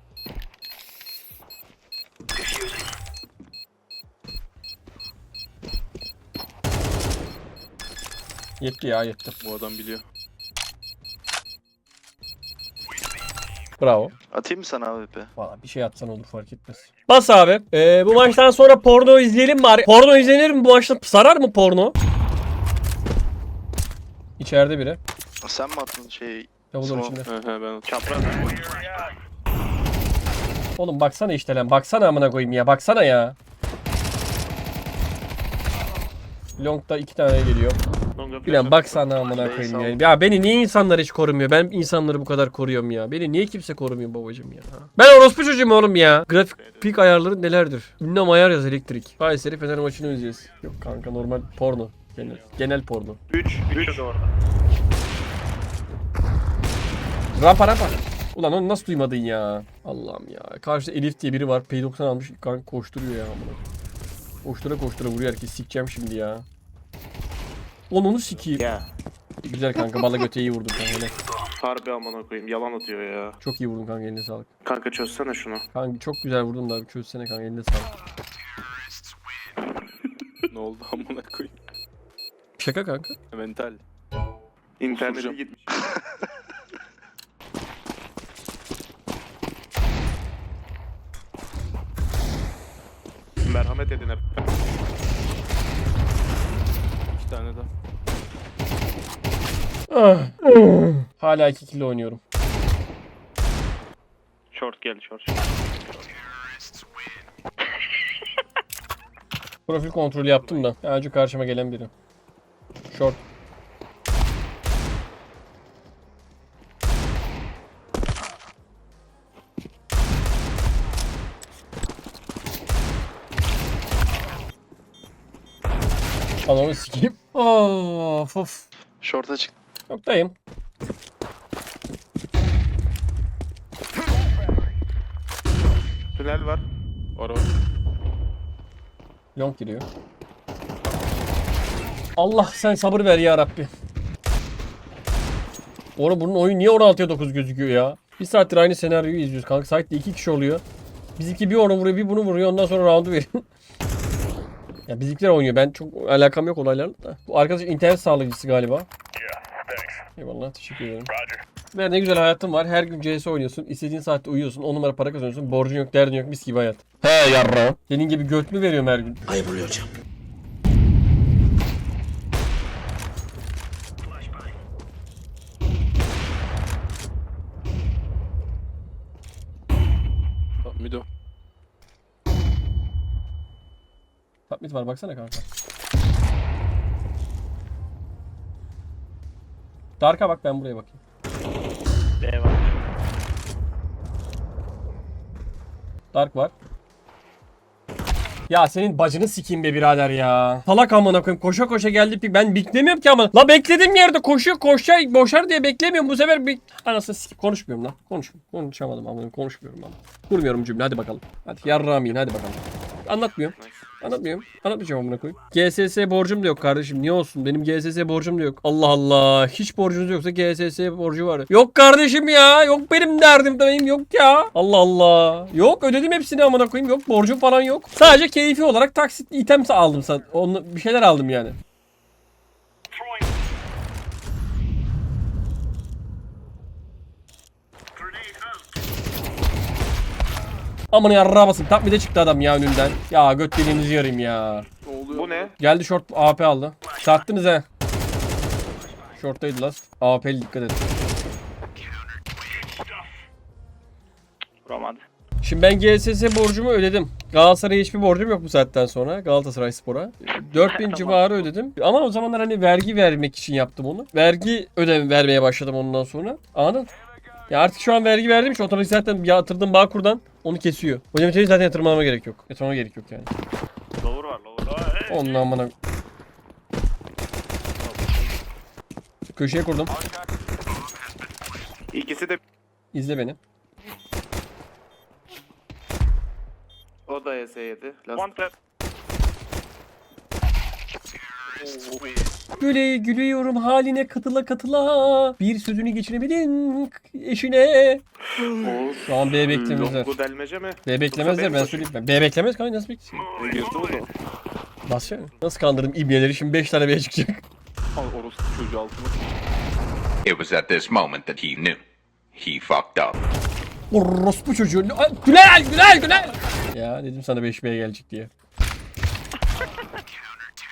Yetti ya yetti. Bu adam biliyor. Bravo. Atayım mı sana AWP? Valla bir şey atsan olur fark etmez. Bas abi. Ee, bu maçtan sonra porno izleyelim bari. Porno izlenir mi bu maçta? Sarar mı porno? İçeride biri. Sen mi attın şey? Davulun içinde. He he ben Çapraz. Oğlum baksana işte lan. Baksana amına koyayım ya. Baksana ya. Long'da iki tane geliyor. Bilen baksana amına koyayım ya. Ya beni niye insanlar hiç korumuyor? Ben insanları bu kadar koruyorum ya. Beni niye kimse korumuyor babacım ya? Ben orospu çocuğum oğlum ya. Grafik ayarları nelerdir? Ünlem ayar yaz elektrik. Kayseri Fener maçını izleyeceğiz. Yok kanka normal porno. Genel, genel porno. 3. 3 de orada. Rampa rampa. Ulan onu nasıl duymadın ya? Allah'ım ya. Karşıda Elif diye biri var. P90 almış. Kanka koşturuyor ya. amına. Koştura koştura vuruyor herkes. Sikeceğim şimdi ya. Onu onu sikeyim. Ya Güzel kanka bala göte iyi vurdun kanka. helal. harbi amına koyayım yalan atıyor ya. Çok iyi vurdun kanka eline sağlık. Kanka çözsene şunu. Kanka çok güzel vurdun da abi çözsene kanka eline sağlık. ne oldu amına koyayım. Şaka kanka. Mental. İnternete gitmiş. Merhamet edin hep. İki tane daha. Ah. Hala 2 kilo oynuyorum. Short geldi short. Profil kontrolü yaptım da. Önce karşıma gelen biri. Short. Ananı sikeyim. Of of. Short'a çık. Noktayım. Tünel var. Ara. Long giriyor. Allah sen sabır ver ya Rabbi. Ora bunun oyun niye 16'ya 9 gözüküyor ya? Bir saattir aynı senaryoyu izliyoruz kanka. Site'de iki kişi oluyor. Bizimki bir onu vuruyor bir bunu vuruyor ondan sonra roundu veriyor. Ya bizimkiler oynuyor. Ben çok alakam yok olaylarla da. Bu arkadaş internet sağlayıcısı galiba. Eyvallah teşekkür ederim. Ver ne güzel hayatın var. Her gün CS oynuyorsun. istediğin saatte uyuyorsun. 10 numara para kazanıyorsun. Borcun yok, derdin yok. Mis gibi hayat. He yarra. Senin gibi göt mü veriyorum her gün? Tamam Submit var baksana kanka. Dark'a bak ben buraya bakayım. B var. Dark var. Ya senin bacını sikeyim be birader ya. Salak amına koyayım. Koşa koşa geldi. Ben beklemiyorum ki ama. La beklediğim yerde koşuyor koşar boşar diye beklemiyorum. Bu sefer bir anasını sikeyim. Konuşmuyorum lan. Konuşmuyorum. Konuşamadım amına konuşmuyorum ama. Kurmuyorum cümle hadi bakalım. Hadi yarrağım yiyin hadi bakalım. Anlatmıyorum. Anlatmıyorum. Anlatmayacağım amına koyayım. GSS borcum da yok kardeşim. Niye olsun? Benim GSS borcum da yok. Allah Allah. Hiç borcunuz yoksa GSS borcu var. Yok kardeşim ya. Yok benim derdim de benim yok ya. Allah Allah. Yok ödedim hepsini amına koyayım. Yok borcum falan yok. Sadece keyfi olarak taksit item aldım. Onu, bir şeyler aldım yani. Aman yarrağa basın. Tak bir de çıktı adam ya önünden. Ya göt deliğinizi yarayım ya. Bu ne? Geldi short AP aldı. Sarttınız he. Short'taydı last. AP'li dikkat edin. Vuramadı. Şimdi ben GSS borcumu ödedim. Galatasaray'a hiçbir borcum yok bu saatten sonra. Galatasaray Spor'a. 4000 civarı ödedim. Ama o zamanlar hani vergi vermek için yaptım onu. Vergi ödem vermeye başladım ondan sonra. Anladın? Ya artık şu an vergi verdiğim için otomatik zaten yatırdığım Bağkur'dan onu kesiyor. Hocam içeri zaten yatırmama gerek yok. Yatırmama gerek yok yani. Lower var lower. Aa, evet. Ondan bana... Köşeye kurdum. İkisi de İzle beni. o da ES7. Last One trap. Güle gülüyorum haline katıla katıla. Bir sözünü geçiremedin eşine. Şu an B beklemezler. Longu delmece mi? B beklemezler ben söyleyeyim. Ben. B beklemez kanka nasıl beklesin? Basacak mı? Nasıl kandırdım ibneleri şimdi 5 tane B çıkacak. Al orospu çocuğu altıma. It was at this moment that he knew. He fucked up. Orospu çocuğu. Ay, Günel Günel Günel. Ya dedim sana 5B gelecek diye.